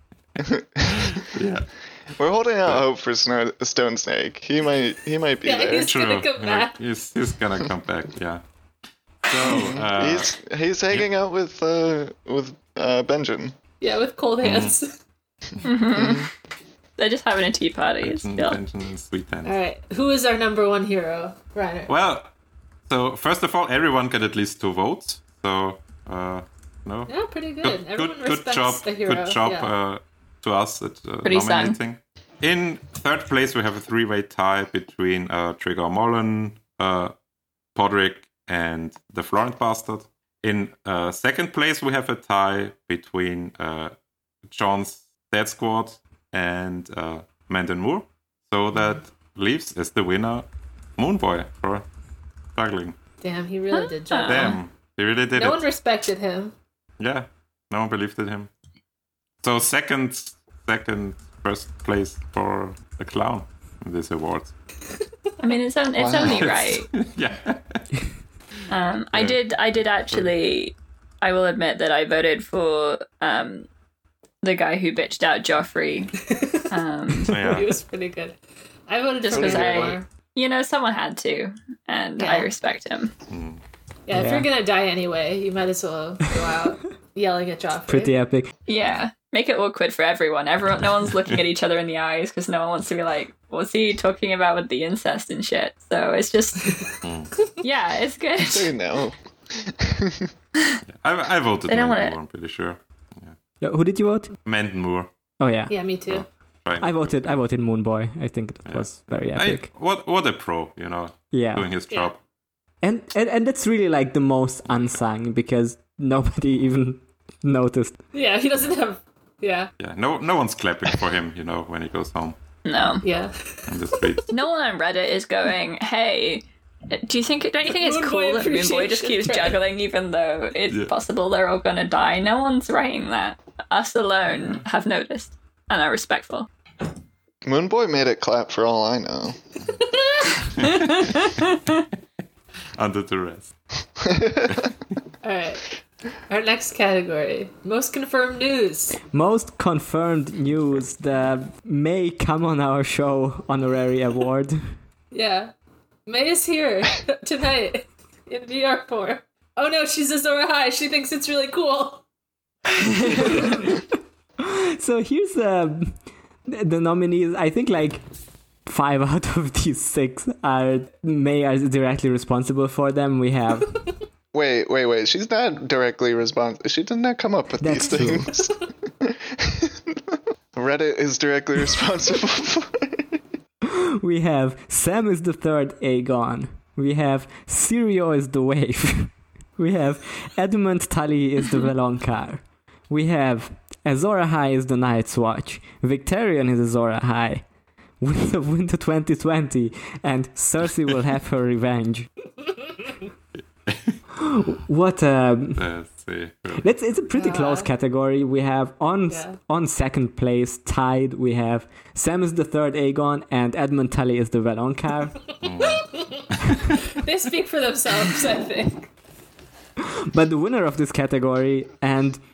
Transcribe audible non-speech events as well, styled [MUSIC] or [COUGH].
[LAUGHS] [LAUGHS] Yeah. We're holding out hope for Snow- Stone Snake. He might he might be Yeah, there. he's- gonna come Yeah, back. He's, he's gonna come back, yeah. uh, he's he's hanging out with uh with uh Benjamin. Yeah, with Mm. cold hands. [LAUGHS] They're just having a tea party. It's- Benjamin- Yeah. Benjamin Sweetens. All right, who is our number one hero, Reiner? Well, so first of all, everyone got at least two votes. So uh, no, Yeah, pretty good. good, Everyone good, good respects job, the hero. good job yeah. uh, to us at uh, Pretty sad. nominating. In third place, we have a three-way tie between uh, Trigger Mullen, uh, Podrick, and the Florent Bastard. In uh, second place, we have a tie between uh, John's Dead Squad and uh, Mandan Moore. So that leaves as the winner Moonboy for struggling. Damn, he really did job. Damn, they really did Uh-huh. No it. one respected him. Yeah, no one believed in him. So second, second, first place for the clown in this award. [LAUGHS] I mean, it's, on, it's only right. yeah, Um, I did. I did actually. I will admit that I voted for um, the guy who bitched out Joffrey. Um, He yeah. was pretty good. I voted Just for 'cause I- Moore. you know, someone had to, and I Yeah. respect him. Yeah, if Yeah. you're gonna die anyway, you might as well go [LAUGHS] out yelling at Joffrey. Pretty epic. Yeah, make it awkward for everyone. Everyone, no one's looking at each other in the eyes because no one wants to be like, "What's he talking about with the incest and shit?" So it's just, yeah, it's good. They know. I, I voted They Mandan don't Moore. wanna- I'm pretty sure. Yeah, Who did you vote? Mandan Moore. Oh yeah, Yeah, me too. Right. I voted. I voted Moonboy. I think that was very I- epic. what what a pro, you know, yeah, doing his job. and, and and that's really like the most unsung because nobody [LAUGHS] even noticed. Yeah, he doesn't have. Yeah, Yeah, no no one's clapping for him, you know, when he goes home No, yeah. in the street. [LAUGHS] no one on Reddit is going, "Hey." Do you think? Don't you think it's Moonboy cool that Moonboy just appreciation keeps Reddit. juggling, even though it's Yeah. possible they're all gonna die? No one's writing that. Us alone have noticed and are respectful. [LAUGHS] [LAUGHS] Moonboy made it clap for all I know. Under the rest. All right. Our next category: most confirmed news. Most confirmed news: the May come on our show honorary award. [LAUGHS] Yeah, May is here [LAUGHS] tonight in VR form. Oh no, she's a Zora High. She thinks it's really cool. [LAUGHS] so here's uh, the nominees. I think like five [LAUGHS] out of these six are May are directly responsible for them. We have Wait, wait, wait. She's not directly responsible. She did not come up with That's these true. things. [LAUGHS] Reddit is directly responsible [LAUGHS] for it. [LAUGHS] we have Sam is the third Aegon. We have Sirio is the wave. [LAUGHS] we have Edmund Tully is the Velonkar. We have Azora High is the Night's Watch. Victorian is Azora [LAUGHS] High. Winds of Winter 2020 and Cersei will have her revenge. what a Let's see. Well, that's it's a pretty close category. We have on Yeah. on second place tied. We have Sam is the third Aegon and Edmund Tully is the Velonkar. [LAUGHS] They speak for themselves, I think. [LAUGHS] but the winner of this category and